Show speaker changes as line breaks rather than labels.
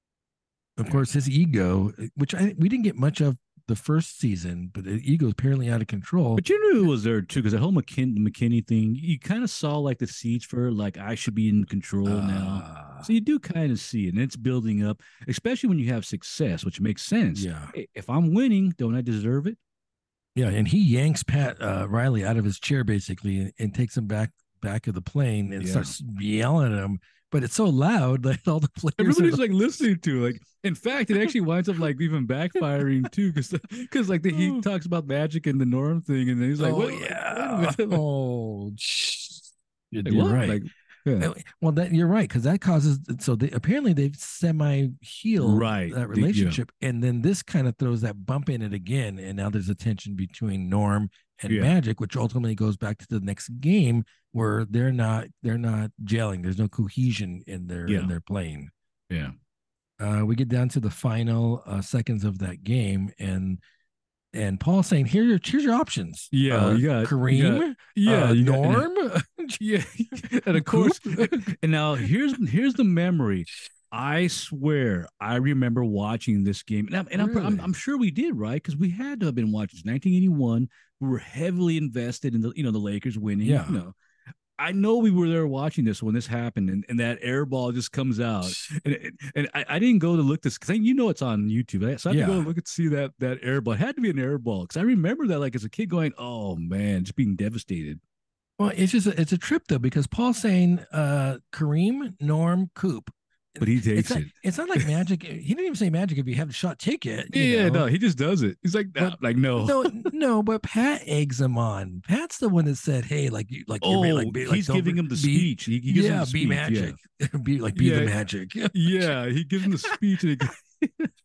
Of course, his ego, eh, which I we didn't get much of the first season, but the ego is apparently out of control.
But you knew it was there too, because the whole McKin- McKinney thing, you kind of saw like the seeds for like I should be in control now.
Uh,
So you do kind of see it, and it's building up, especially when you have success, which makes sense.
yeah.
Hey, If I'm winning, don't I deserve it?
Yeah, and he yanks Pat uh, Riley out of his chair basically and, and takes him back back of the plane and
Yeah.
starts yelling at him. But it's so loud that all the players. are
Everybody's
like-
like listening to it. like. In fact, it actually winds up like even backfiring too, because because like the, he talks about magic and the norm thing, and then he's like,
"Oh,
"What?
yeah,
minute."
oh, sh- you're,
Like,
you're
what?"
right. Eh,
Like, yeah.
well, that you're right because that causes. So they, apparently they've semi healed
Right, the- yeah.
that relationship, and then this kind of throws that bump in it again, and now there's a tension between Norm and
Yeah.
Magic, which ultimately goes back to the next game where they're not they're not gelling. There's no cohesion in their
Yeah.
in their playing.
yeah.
Uh, we get down to the final uh, seconds of that game, and and Paul saying, "Here, your, here's your options.
Yeah,
uh,
you got- you
Kareem,
Yeah,
uh,
you got- and-
Norm,
yeah, and of course, and now here's here's the memory. I swear, I remember watching this game, and I'm and I'm, I'm,
Really?
I'm sure we did, right? Because we had to have been watching. It's 1981. We were heavily invested in the you know the Lakers winning.
Yeah.
You know. I know we were there watching this when this happened, and, and that air ball just comes out, and it- and I, I didn't go to look this because you know it's on YouTube, right? so I had to go
Yeah.
look and see that that air ball. It had to be an air ball because I remember that like as a kid going, oh man, just being devastated.
Well, it's just a, it's a trip though because Paul's saying uh, Kareem, Norm, Coop.
But he
It's
takes
not,
it.
it's not like magic. eh, He didn't even say magic if you have a shot, take it.
Yeah,
you
yeah,
know?
no, he just does it. He's like,
But-
"Nah," like no.
no, no. But Pat eggs him on. Pat's the one that said, "Hey, like you, like
oh,
you're like, be, like
he's
don't
giving
be-
him the
be-
speech. He, he gives him
yeah,
the
be
speech, yeah.
magic. be like be
Yeah.
the magic.
Yeah. he gives him the speech. And he,